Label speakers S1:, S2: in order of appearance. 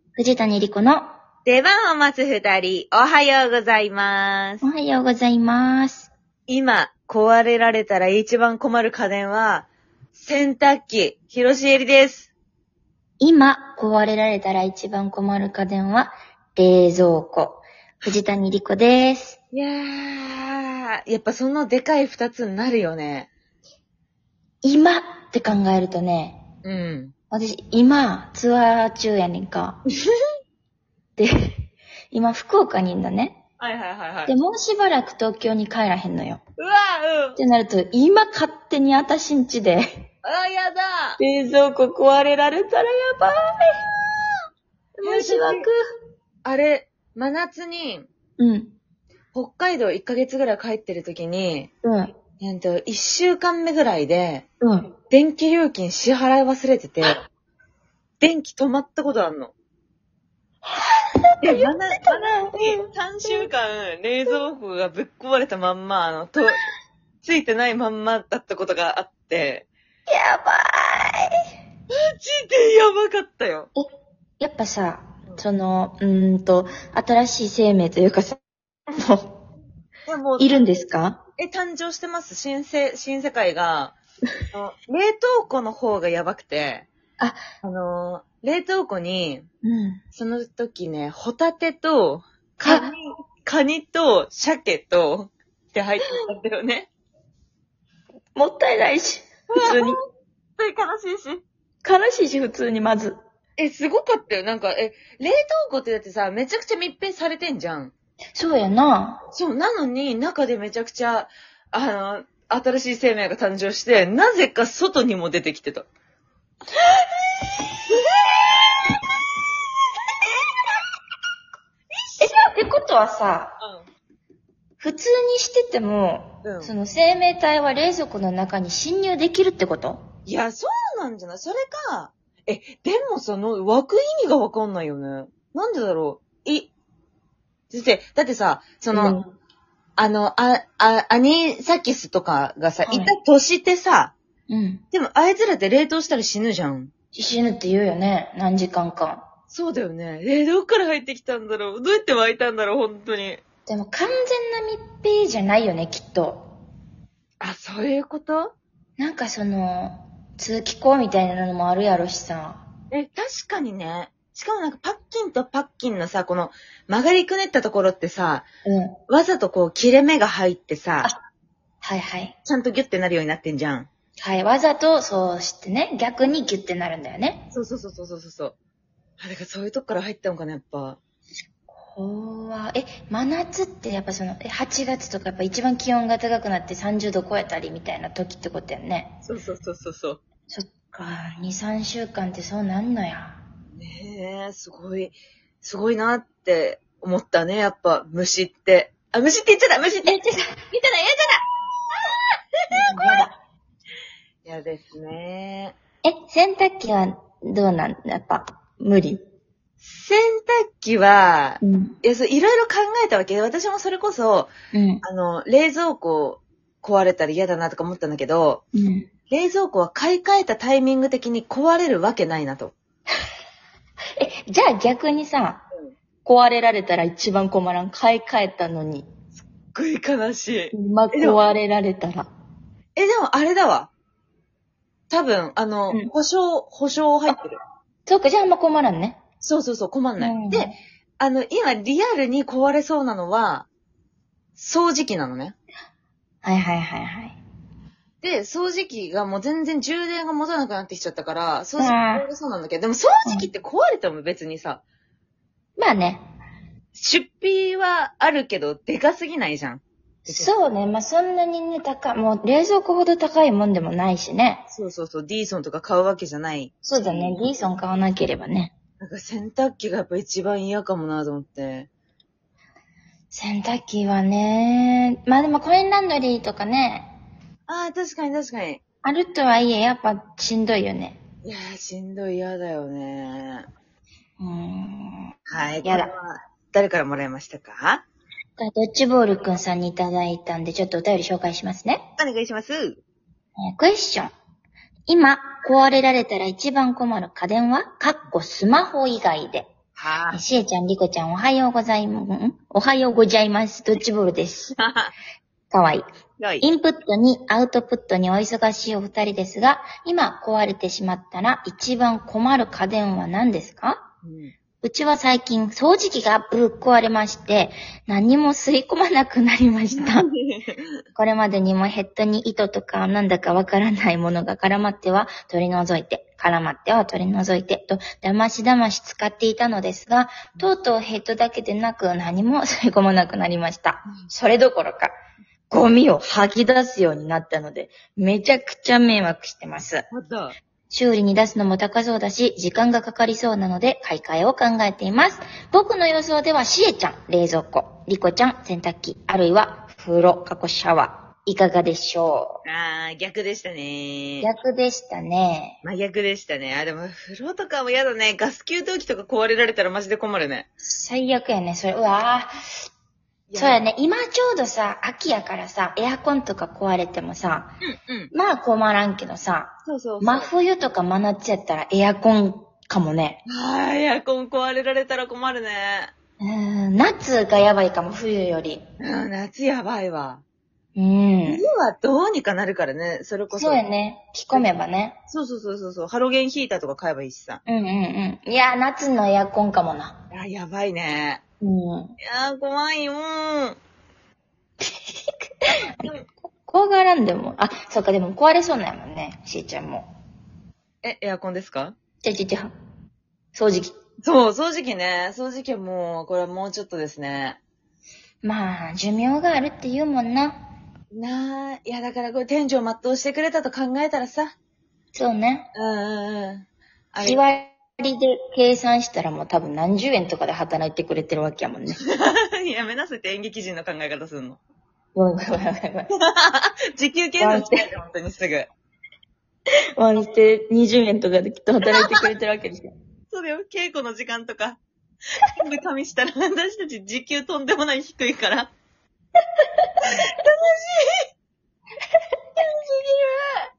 S1: 藤谷莉子の
S2: 出番を待つ二人、おはようございます
S1: お。はようございます。
S2: 今、壊れられたら一番困る家電は、洗濯機、広ロえりです。
S1: 今、壊れられたら一番困る家電は、冷蔵庫。藤谷莉子です。
S2: いやー、やっぱそのでかい二つになるよね。
S1: 今って考えるとね、
S2: うん。
S1: 私、今、ツアー中やねんか。で、今、福岡にいんだね。
S2: はいはいはいは
S1: で、。もうしばらく東京に帰らへんのよ。
S2: うわー、うん
S1: っ。てなると、今勝手に私んちで、
S2: あー、やだ
S1: 冷蔵庫壊れられたらやばい。
S2: ー
S1: もうしばらく。
S2: あれ、真夏に、
S1: うん。
S2: 北海道1ヶ月ぐらい帰ってる時に、
S1: うん。
S2: えっと、1週間目ぐらいで、
S1: うん。
S2: 電気料金支払い忘れてて、電気止まったことあん の。で、まな、まな、3週間、冷蔵庫がぶっ壊れたまんま、あの、と、ついてないまんまだったことがあって、
S1: やばい。
S2: マジでやばかったよ。
S1: やっぱさ
S2: う、ん
S1: その、うーんと、新しい生命というか さ、も
S2: いや、もう
S1: う、いるんですか
S2: え、誕生してます新世、新世界が、あの冷凍庫の方がやばくて、
S1: あ、
S2: あの、冷凍庫に、
S1: うん。
S2: その時ね、ホタテと、カニ、カニと、鮭と、って入ってたんだよね。
S1: もったいないし、普通に。
S2: 本当に悲しいし。
S1: 悲しいし、普通にまず。
S2: え、すごかったよ。なんか、え、冷凍庫ってだってさ、めちゃくちゃ密閉されてんじゃん。
S1: そうやな。
S2: そう、なのに、中でめちゃくちゃ、あの、新しい生命が誕生して、なぜか外にも出てきてた。
S1: え、ってことはさ、普通にしてても、
S2: うん
S1: その生命体は冷蔵庫の中に侵入できるってこと
S2: いや、そうなんじゃないそれか、え、でもその、湧く意味がわかんないよね。なんでだろうい、だって、だってさ、その、
S1: うん
S2: あの、あ、あ、アニサキスとかがさ、
S1: はい
S2: いたとしてさ、
S1: うん。
S2: でもあいつらって冷凍したら死ぬじゃん。
S1: 死ぬって言うよね、何時間か。
S2: そうだよね。えーどっから入ってきたんだろうどうやって湧いたんだろう本当に。
S1: でも完全な密閉じゃないよね、きっと。
S2: あ、そういうこと
S1: なんかその、通気口みたいなのもあるやろしさ。
S2: え、確かにね。しかもなんかパッキンとパッキンのさ、この曲がりくねったところってさ、
S1: うん。
S2: わざとこう切れ目が入ってさ、
S1: はいはい。
S2: ちゃんとギュッてなるようになってんじゃん。
S1: はい、わざとそうしてね、逆にギュッてなるんだよね。
S2: そうそうそうそうそうそう。あ、だからそういうとこから入ったのかな、やっぱ。
S1: 怖え、真夏ってやっぱその、え、8月とかやっぱ一番気温が高くなって30度超えたりみたいな時ってことやんね。
S2: そうそうそうそうそう。
S1: そっか、2、3週間ってそうなんのや。
S2: ねえ、すごい、すごいなって思ったね、やっぱ、虫って。あ、虫って言っちゃった虫って言っちゃった言っちゃった言っちゃ
S1: やだ。
S2: ったいやですね。
S1: え、洗濯機はどうなんやっぱ、無理。
S2: 洗濯機は、
S1: うん。
S2: いや、そう、いろいろ考えたわけで、私もそれこそ、
S1: うん。
S2: あの、冷蔵庫壊れたら嫌だなとか思ったんだけど、
S1: うん。
S2: 冷蔵庫は買い替えたタイミング的に壊れるわけないなと。
S1: え、じゃあ逆にさ、壊れられたら一番困らん。買い替えたのに。
S2: すっごい悲しい。
S1: 今壊れられたら。
S2: え、でもあれだわ。多分、あの、
S1: うん
S2: 保証、保証入ってる。
S1: そうか、じゃああんま困らんね。
S2: そうそうそう、困んない。
S1: うん
S2: で、あの、今、リアルに壊れそうなのは、掃除機なのね。
S1: はいはいはいはい。
S2: で、掃除機がもう全然充電が持たなくなってきちゃったから、掃除機
S1: あー
S2: 壊れそうなんだけど、でも掃除機って壊れても別にさ、
S1: まあね。
S2: 出費はあるけど、でかすぎないじゃん。
S1: そうね。まあそんなにね、高い、もう冷蔵庫ほど高いもんでもないしね。
S2: そうそうそう、ディーソンとか買うわけじゃない。
S1: そうだね。リーソン買わなければね。
S2: なんか洗濯機がやっぱ一番嫌かもなと思って。
S1: 洗濯機はね、まあでもコインランドリーとかね、
S2: ああ、確かに確かに。
S1: あるとはいえやっぱしんどいよね。
S2: いやー、しんどい嫌だよね。
S1: うーん。
S2: はい、
S1: やだ
S2: これは誰からもらいましたか
S1: じゃあドッジボールくんさんにいただいたんで、ちょっとお便り紹介しますね。
S2: お願いします。
S1: えークエスチョン。今、壊れられたら一番困る家電はかっこスマホ以外で。
S2: は
S1: しえちゃん、りこちゃん、おはようございます。んおはようございます。ドッジボールです。
S2: あ。
S1: かわいい。
S2: よい
S1: イ。ンプットにアウトプットにお忙しいお二人ですが、今壊れてしまったら一番困る家電は何ですか
S2: うん
S1: うちは最近掃除機がぶっ壊れまして、何も吸い込まなくなりました。これまでにもヘッドに糸とかなんだかわからないものが絡まっては取り除いて、絡まっては取り除いてと、騙し騙し使っていたのですが、とうとうヘッドだけでなく何も吸い込まなくなりました。それどころか、ゴミを吐き出すようになったので、めちゃくちゃ迷惑してます。
S2: ほんと。
S1: 修理に出すのも高そうだし、時間がかかりそうなので、買い替えを考えています。僕の予想では、しえちゃん、冷蔵庫、りこちゃん、洗濯機、あるいは、風呂、過去シャワー。いかがでしょ
S2: あー、逆でした
S1: う
S2: ね。
S1: 逆でしたね。
S2: 真逆でしたね。あ、でも、風呂とかも嫌だね。ガス給湯器とか壊れられたらマジで困るね。
S1: 最悪やね、それ。うわぁ。そうやね、今ちょうどさ、秋やからさ、エアコンとか壊れてもさ、
S2: うん。うん。
S1: まあ困らんけどさ、
S2: そうそうそう。
S1: 真冬とか真夏やったらエアコンかもね。
S2: あー、エアコン壊れられたら困るね。
S1: うーん、夏がやばいかも、冬より。
S2: うん、夏やばいわ。
S1: うん。
S2: 冬はどうにかなるからね。それこそ。
S1: そうやね。着込めばね。
S2: そうそうそうそうそう。ハロゲンヒーターとか買えばいいしさ。
S1: うんうんうん。いやー、夏のエアコンかもな。
S2: あ、やばいね。
S1: うん。
S2: いやー、怖いよー。
S1: 怖がらんでも。あ、そうか、でも壊れそうなんやもんね。しーちゃんも。
S2: え、エアコンですか
S1: ちゃちゃちゃ。掃除機。
S2: そう、掃除機ね。掃除機はもう、これはもうちょっとですね。
S1: まあ、寿命があるって言うもんな。
S2: なあ、いやだからこれ天井を全うしてくれたと考えたらさ。
S1: そうね。
S2: うんうんうん。あ
S1: 日
S2: れ、
S1: 割りで計算したらもう多分何十円とかで働いてくれてるわけやもんね。
S2: やめなさいって演劇人の考え方すんの。
S1: ごめんごめんごめんごめん。
S2: 時給計算して本当にすぐ。
S1: ワンして20円とかできっと働いてくれてるわけでしょ。
S2: それを稽古の時間とか、全部加味したら私たち時給とんでもない低いから。